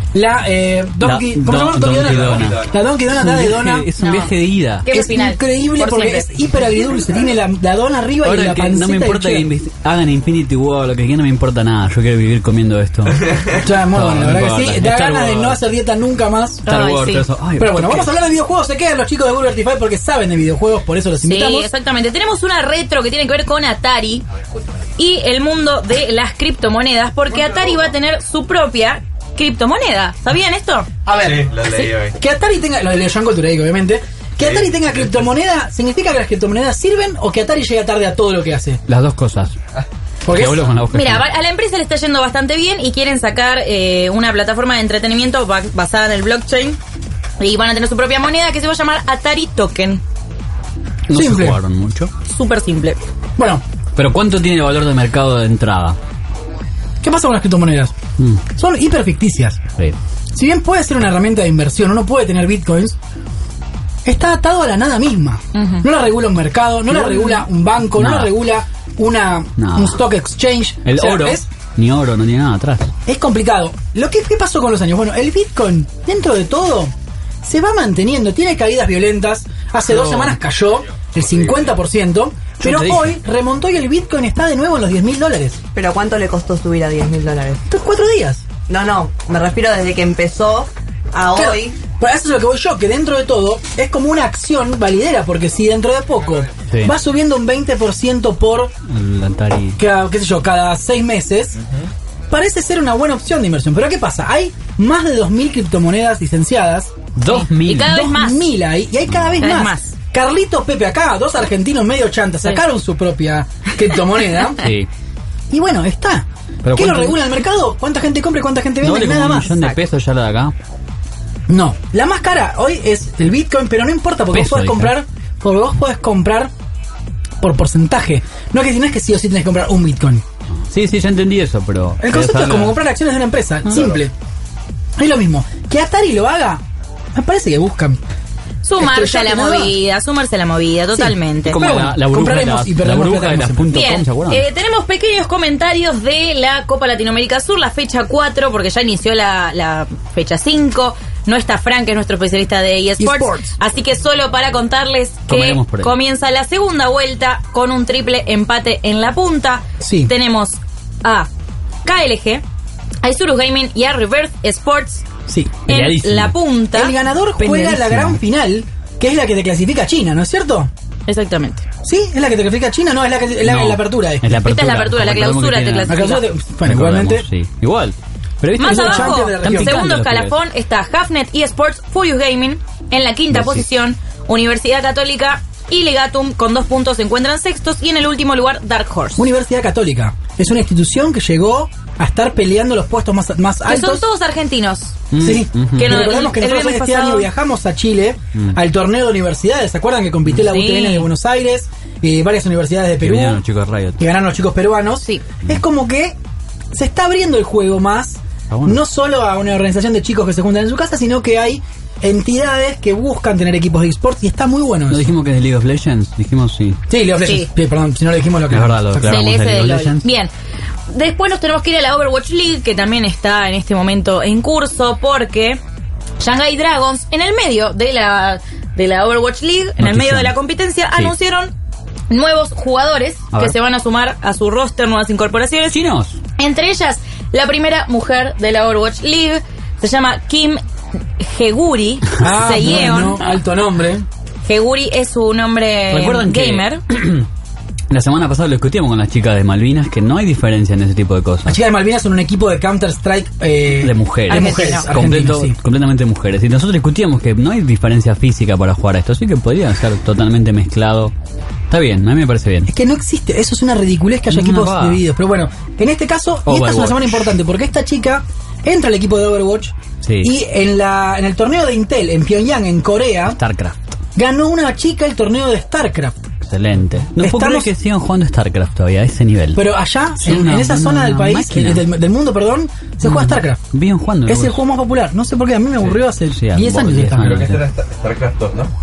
la eh, Donkey. La ¿Cómo se Don- llama? Donkey Donkey Donut. Dona. La Donkey Donut Es un la de viaje- Dona. es un No. viaje de ida. Qué Es final. increíble Por porque siempre. es hiper agridulce. Tiene la, la dona arriba y Ahora la que pancita. no me de importa que cheddar. invi- hagan Infinity War, lo que quieran, no me importa nada. Yo quiero vivir comiendo esto. Ya, muy No, bueno, no la verdad importa. que sí. Da Star ganas de Wars. no hacer dieta nunca más. Star Ay, Wars, sí. todo eso. Ay, Pero bueno, ¿por qué? vamos a hablar de videojuegos. Se quedan los chicos de Google Artify porque saben de videojuegos, por eso los Sí, invitamos. exactamente. Tenemos una retro que tiene que ver con Atari y el mundo de las criptomonedas, porque Atari va a tener su propia criptomoneda. ¿Sabían esto? A ver, Sí, lo leí hoy. que Atari tenga, lo leyó en Cultura Geek, obviamente, que Atari tenga criptomoneda, ¿significa que las criptomonedas sirven o que Atari llega tarde a todo lo que hace? Las dos cosas. ¿Por qué? con la boca Mira, llena. va- a la empresa le está yendo bastante bien y quieren sacar eh, una plataforma de entretenimiento ba- basada en el blockchain y van a tener su propia moneda que se va a llamar Atari Token. No Simple. se jugaron mucho. Súper simple. Bueno. Pero ¿cuánto tiene el valor de mercado de entrada? ¿Qué pasa con las criptomonedas? Mm. Son hiperficticias. Sí. Si bien puede ser una herramienta de inversión, uno puede tener bitcoins, está atado a la nada misma. No la regula un mercado, no la regula un banco, no, Nada. la regula una Nada. un stock exchange. El O sea, oro. es ni oro, no tiene nada atrás. Es complicado. Lo que, ¿Qué pasó con los años? Bueno, el Bitcoin, dentro de todo, se va manteniendo. Tiene caídas violentas. Hace dos No. semanas cayó el 50%. Pero te dije. hoy remontó y el Bitcoin está de nuevo en los 10 mil dólares. ¿Pero cuánto le costó subir a 10 mil dólares? Estos cuatro días. No, no, me refiero desde que empezó a Claro, hoy. Pero eso es lo que voy yo, que dentro de todo es como una acción validera, porque si dentro de poco Sí. va subiendo un 20% por, El Atari. cada, ah, qué sé yo, cada seis meses, parece ser una buena opción de inversión. Pero ¿qué pasa? Hay más de 2.000 criptomonedas licenciadas. 2.000. Y cada vez más. 2.000 hay, y hay cada vez Cada vez más. más. Carlito Pepe acá, dos argentinos medio chantas, sacaron su propia criptomoneda. Sí. Y bueno, está. Pero Eh, ¿Qué lo cuánto- regula el mercado? ¿Cuánta gente compra y cuánta gente ¿No vende? vale como Nada un más. millón de pesos ya la de acá? No, la más cara hoy es el Bitcoin, pero no importa porque Peso, vos podés dije. comprar, porque vos podés comprar por porcentaje. No es que tienes que sí o sí tenés que comprar un Bitcoin. Sí, sí, ya entendí eso, pero... El concepto pero es como sabe- comprar acciones de una empresa, simple. Es lo mismo. Que Atari lo haga, me parece que buscan. Sumarse a Estrellate la nada. movida, sumarse a la movida, totalmente. Es como Ah, la, la bruja de las, la bruja de las punto Bien, com, ¿se acuerdan? eh, tenemos pequeños comentarios de la Copa Latinoamérica Sur, la fecha 4, porque ya inició la, la fecha 5. No está Frank, que es nuestro especialista de eSports. eSports. Así que solo para contarles que Comeremos por ahí. comienza la segunda vuelta con un triple empate en la punta. Sí. Tenemos a KLG, a Isurus Gaming y a Reverse Sports Sí. en la punta. El ganador juega la gran final, que es la que te clasifica a China, ¿no es cierto? Exactamente. ¿Sí? ¿Es la que te clasifica a China? No, es la, que, es la, No. la apertura. Es la Esta es la apertura, la Recordemos clausura que te tiene- clasifica. La clausura te- bueno, Recordemos, igualmente. sí. Igual. Pero viste, Más son abajo, champions de la región. segundo Están picantes los escalafón, está Hafnet eSports, Furious Gaming en la quinta Gracias. posición, Universidad Católica y Legatum con dos puntos se encuentran sextos y en el último lugar Dark Horse. Universidad Católica. Es una institución que llegó a estar peleando los puestos más, más Que son altos. Mm, todos argentinos. Sí, Ujú. que Que no- recordemos que el- el nosotros viernes este pasado- año viajamos a Chile Mm. al torneo de universidades. ¿Se acuerdan que compitió la Sí. UTN de Buenos Aires y varias universidades de Que Perú? venían los chicos de Riot. que ganaron los chicos peruanos. Es como que se está abriendo el juego más, Ah, bueno. no solo a una organización de chicos que se juntan en su casa, sino que hay entidades que buscan tener equipos de esports y está muy bueno ¿No eso. dijimos que es de League of Legends? Dijimos sí. Sí, League of Legends. Sí, perdón, si no lo dijimos lo que Es verdad, lo declaramos CLS de de League of LOL. Legends. Bien. Después nos tenemos que ir a la Overwatch League, que también está en este momento en curso, porque Shanghai Dragons, en el medio de la, de la Overwatch League, en Notición. el medio de la competencia, Sí. anunciaron nuevos jugadores A que ver. se van a sumar a su roster, nuevas incorporaciones. Chinos. Entre ellas, la primera mujer de la Overwatch League se llama Kim Heguri Ah, Seyeon. bueno, alto nombre. Heguri es su nombre ¿Recuerdan que- gamer. La semana pasada lo discutíamos con las chicas de Malvinas que no hay diferencia en ese tipo de Las cosas. chicas de Malvinas son un equipo de Counter-Strike eh, De mujeres. De mujeres. Completo- argentinas, sí. Completamente mujeres. Y nosotros discutíamos que no hay diferencia física para jugar a esto, así que podría ser totalmente mezclado. Está bien, a mí me parece bien. Es que no existe, eso es una ridiculez que haya No, equipos no va. divididos. Pero bueno, en este caso, y esta es una Overwatch. semana importante porque esta chica entra al equipo de Overwatch Sí. y en la en el torneo de Intel en Pyongyang, en Corea, StarCraft. ganó una chica el torneo de StarCraft. Excelente. No puedo Estamos- creer que sigan jugando StarCraft todavía a ese nivel. Pero allá, Sí, en, una- en esa una- zona del una país, eh, máquina. Mm. del, del mundo, perdón, se juega StarCraft. Bien jugando. Es el juego más popular. No sé por qué, a mí me aburrió hace sí, 10 un años. poco, esta. 10 Creo que años, este sí. era Star- StarCraft 2, ¿no?